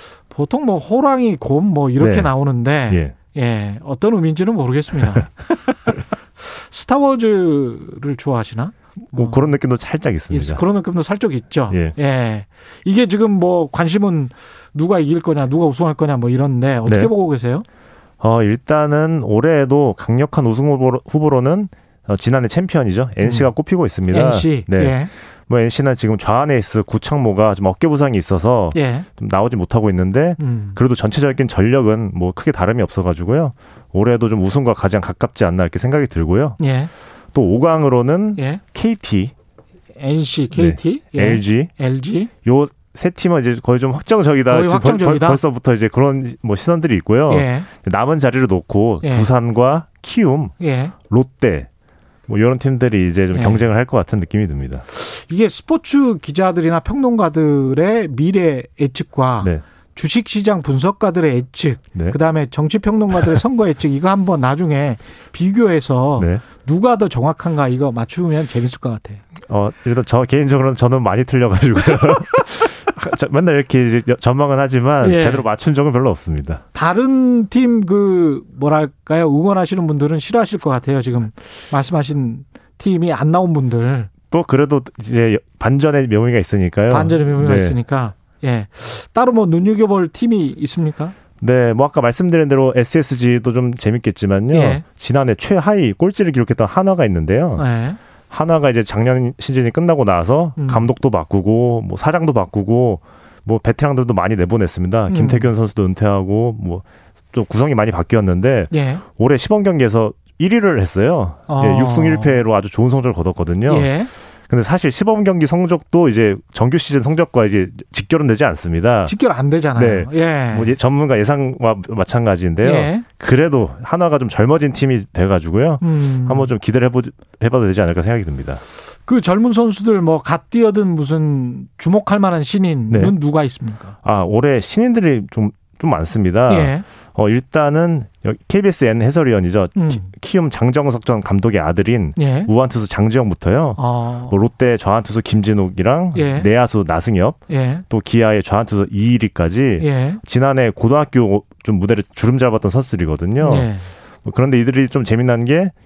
보통 뭐 호랑이 곰 뭐 이렇게 네. 나오는데 예. 예. 어떤 의미인지는 모르겠습니다. 스타워즈를 좋아하시나? 뭐 어. 그런 느낌도 살짝 있습니다. 예, 그런 느낌도 살짝 있죠. 예. 예. 이게 지금 뭐 관심은 누가 이길 거냐, 누가 우승할 거냐 뭐 이런데 어떻게 네. 보고 계세요? 어, 일단은 올해에도 강력한 우승 후보로, 후보로는 어, 지난해 챔피언이죠. NC가 꼽히고 있습니다. NC. 네. 음. 예. 뭐 NC는 지금 좌안에 있어 구창모가 좀 어깨 부상이 있어서 예. 좀 나오지 못하고 있는데 음. 그래도 전체적인 전력은 뭐 크게 다름이 없어가지고요. 올해도 좀 우승과 가장 가깝지 않나 이렇게 생각이 들고요. 예. 또 5강으로는 예. KT, NC, KT, 예. LG LG. 요 세 팀은 이제 거의 좀 확정적이다. 거의 지금 벌- 확정적이다. 벌, 써부터 이제 그런 뭐 시선들이 있고요. 예. 남은 자리를 놓고 예. 부산과 키움, 예. 롯데 뭐 이런 팀들이 이제 좀 예. 경쟁을 할 것 같은 느낌이 듭니다. 이게 스포츠 기자들이나 평론가들의 미래 예측과 네. 주식시장 분석가들의 예측, 네. 그다음에 정치 평론가들의 선거 예측 이거 한번 나중에 비교해서 네. 누가 더 정확한가 이거 맞추면 재밌을 것 같아. 어, 일단 저 개인적으로는 저는 많이 틀려가지고요. 저- 맨날 이렇게 이제 여- 전망은 하지만 예. 제대로 맞춘 적은 별로 없습니다. 다른 팀 그 뭐랄까요 응원하시는 분들은 싫어하실 것 같아요. 지금 말씀하신 팀이 안 나온 분들 또 그래도 이제 여- 반전의 묘미가 있으니까요. 반전의 묘미가 네. 있으니까 예 따로 뭐 눈여겨볼 팀이 있습니까? 네, 뭐 아까 말씀드린 대로 SSG도 좀 재밌겠지만요. 예. 지난해 최하위 꼴찌를 기록했던 한화가 있는데요. 예. 한화가 이제 작년 시즌이 끝나고 나서 음. 감독도 바꾸고 뭐 사장도 바꾸고 뭐 베테랑들도 많이 내보냈습니다. 음. 김태균 선수도 은퇴하고 뭐 좀 구성이 많이 바뀌었는데 예. 올해 시범 경기에서 1위를 했어요. 어. 예, 6승 1패로 아주 좋은 성적을 거뒀거든요. 예. 근데 사실 시범 경기 성적도 이제 정규 시즌 성적과 이제 직결은 되지 않습니다. 직결 안 되잖아요. 예. 뭐 예- 전문가 예상과 마찬가지인데요. 예. 그래도 한화가 좀 젊어진 팀이 돼가지고요. 음. 한번 좀 기대를 해보, 해봐도 되지 않을까 생각이 듭니다. 그 젊은 선수들 뭐 갓 뛰어든 무슨 주목할 만한 신인은 네. 누가 있습니까? 아 올해 신인들이 좀, 좀 많습니다. 예. 어, 일단은 여기 KBS N 해설위원이죠. 음. 키움 장정석 전 감독의 아들인 예. 우한투수 장지영부터요. 어. 뭐 롯데 좌한투수 김진욱이랑 예. 내야수 나승엽 예. 또 기아의 좌한투수 이일이까지 예. 지난해 고등학교 좀 무대를 주름잡았던 선수들이거든요. 예. 뭐 그런데 이들이 좀 재미난 게